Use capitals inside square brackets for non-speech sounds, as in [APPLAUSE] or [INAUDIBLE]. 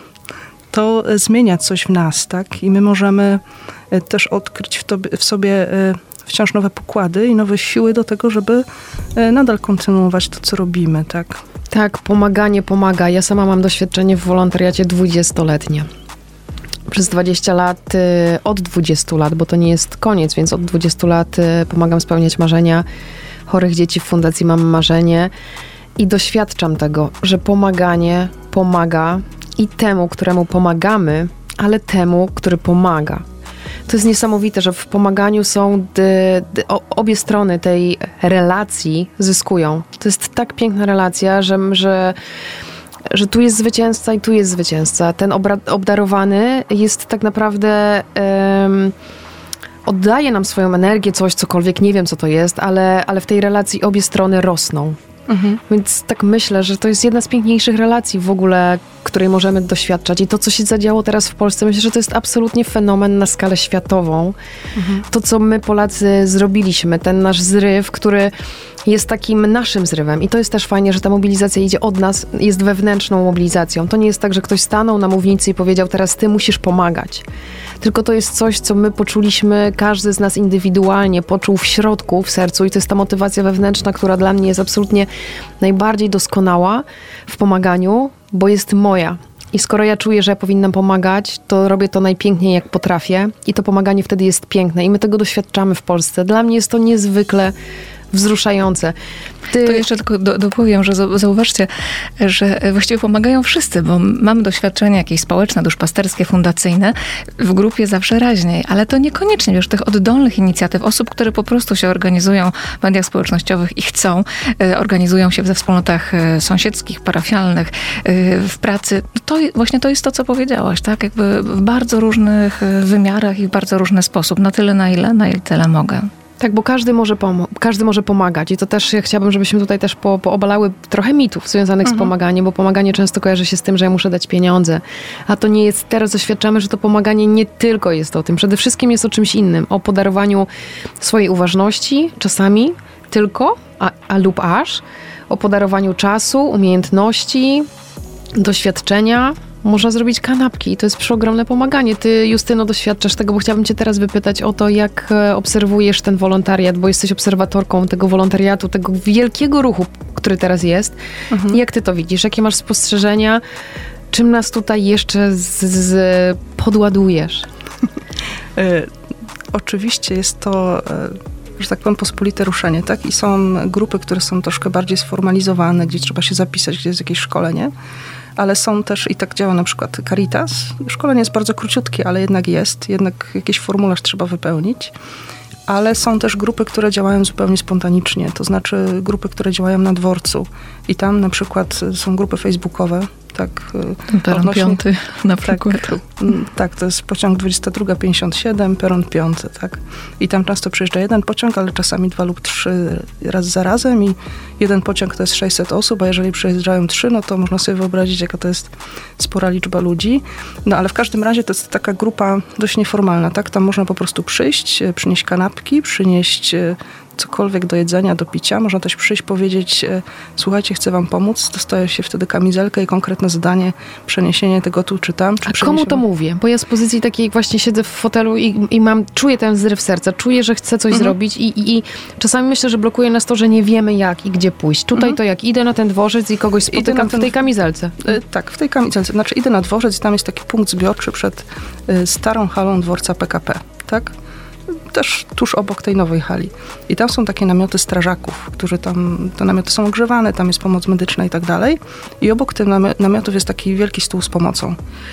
to zmienia coś w nas, tak? I my możemy e, też odkryć w, tobie, w sobie e, wciąż nowe pokłady i nowe siły do tego, żeby e, nadal kontynuować to, co robimy, tak? Tak, pomaganie pomaga. Ja sama mam doświadczenie w wolontariacie 20-letnie. Przez 20 lat, od 20 lat, bo to nie jest koniec, więc od 20 lat pomagam spełniać marzenia chorych dzieci w Fundacji Mam Marzenie i doświadczam tego, że pomaganie pomaga i temu, któremu pomagamy, ale temu, który pomaga. To jest niesamowite, że w pomaganiu są obie strony tej relacji zyskują. To jest tak piękna relacja, że, że, że tu jest zwycięzca i tu jest zwycięzca. Ten obdarowany jest tak naprawdę. Um, oddaje nam swoją energię, coś, cokolwiek, nie wiem co to jest, ale, ale w tej relacji obie strony rosną. Mhm. Więc tak myślę, że to jest jedna z piękniejszych relacji w ogóle, której możemy doświadczać. I to, co się zadziało teraz w Polsce, myślę, że to jest absolutnie fenomen na skalę światową. Mhm. To, co my Polacy zrobiliśmy, ten nasz zryw, który jest takim naszym zrywem. I to jest też fajnie, że ta mobilizacja idzie od nas, jest wewnętrzną mobilizacją. To nie jest tak, że ktoś stanął na mównicy i powiedział, teraz ty musisz pomagać. Tylko to jest coś, co my poczuliśmy, każdy z nas indywidualnie poczuł w środku, w sercu i to jest ta motywacja wewnętrzna, która dla mnie jest absolutnie najbardziej doskonała w pomaganiu, bo jest moja. I skoro ja czuję, że ja powinnam pomagać, to robię to najpiękniej, jak potrafię, i to pomaganie wtedy jest piękne. I my tego doświadczamy w Polsce. Dla mnie jest to niezwykle wzruszające. Ty... To jeszcze tylko do, dopowiem, że zauważcie, że właściwie pomagają wszyscy, bo mamy doświadczenia jakieś społeczne, duszpasterskie, fundacyjne w grupie zawsze raźniej, ale to niekoniecznie, wiesz, tych oddolnych inicjatyw, osób, które po prostu się organizują w mediach społecznościowych i chcą, e, organizują się we wspólnotach e, sąsiedzkich, parafialnych, e, w pracy. No to właśnie to jest to, co powiedziałaś, tak? Jakby w bardzo różnych wymiarach i w bardzo różny sposób, na tyle, na ile, na ile tyle mogę. Tak, bo każdy może, każdy może pomagać i to też ja chciałabym, żebyśmy tutaj też po, poobalały trochę mitów związanych mhm. z pomaganiem, bo pomaganie często kojarzy się z tym, że ja muszę dać pieniądze, a to nie jest, teraz doświadczamy, że to pomaganie nie tylko jest o tym, przede wszystkim jest o czymś innym, o podarowaniu swojej uważności, czasami tylko, a, a lub aż, o podarowaniu czasu, umiejętności, doświadczenia, można zrobić kanapki i to jest przeogromne pomaganie. Ty, Justyno, doświadczasz tego, bo chciałabym cię teraz wypytać o to, jak e, obserwujesz ten wolontariat, bo jesteś obserwatorką tego wolontariatu, tego wielkiego ruchu, który teraz jest. Mhm. Jak ty to widzisz? Jakie masz spostrzeżenia? Czym nas tutaj jeszcze z, z podładujesz? [LAUGHS] e, oczywiście jest to... E, że tak powiem, pospolite ruszenie, tak? I są grupy, które są troszkę bardziej sformalizowane, gdzie trzeba się zapisać, gdzie jest jakieś szkolenie ale są też, i tak działa na przykład Caritas. Szkolenie jest bardzo króciutkie, ale jednak jest, jednak jakiś formularz trzeba wypełnić. Ale są też grupy, które działają zupełnie spontanicznie, to znaczy grupy, które działają na dworcu. I tam na przykład są grupy facebookowe, tak. Y, peron odnośnie, piąty na tak, przykład. Tak, tak, to jest pociąg 2257, peron piąty, tak. I tam często przyjeżdża jeden pociąg, ale czasami dwa lub trzy raz za razem i jeden pociąg to jest 600 osób, a jeżeli przyjeżdżają trzy, no to można sobie wyobrazić, jaka to jest spora liczba ludzi. No ale w każdym razie to jest taka grupa dość nieformalna, tak. Tam można po prostu przyjść, przynieść kanapki, przynieść cokolwiek do jedzenia, do picia. Można też przyjść, powiedzieć, e, słuchajcie, chcę wam pomóc. Dostaje się wtedy kamizelkę i konkretne zadanie, przeniesienie tego tu czy tam. Czy A komu to mówię? Bo ja z pozycji takiej właśnie siedzę w fotelu i, i mam, czuję ten zryw serca, czuję, że chcę coś mhm. zrobić i, i, i, czasami myślę, że blokuje nas to, że nie wiemy jak i gdzie pójść. Tutaj mhm. to jak idę na ten dworzec i kogoś spotykam ten, w tej kamizelce. Y, tak, w tej kamizelce. Znaczy idę na dworzec i tam jest taki punkt zbiorczy przed y, starą halą dworca PKP. Tak? Też tuż obok tej nowej hali. I tam są takie namioty strażaków, którzy tam, te namioty są ogrzewane, tam jest pomoc medyczna i tak dalej. I obok tych namiotów jest taki wielki stół z pomocą.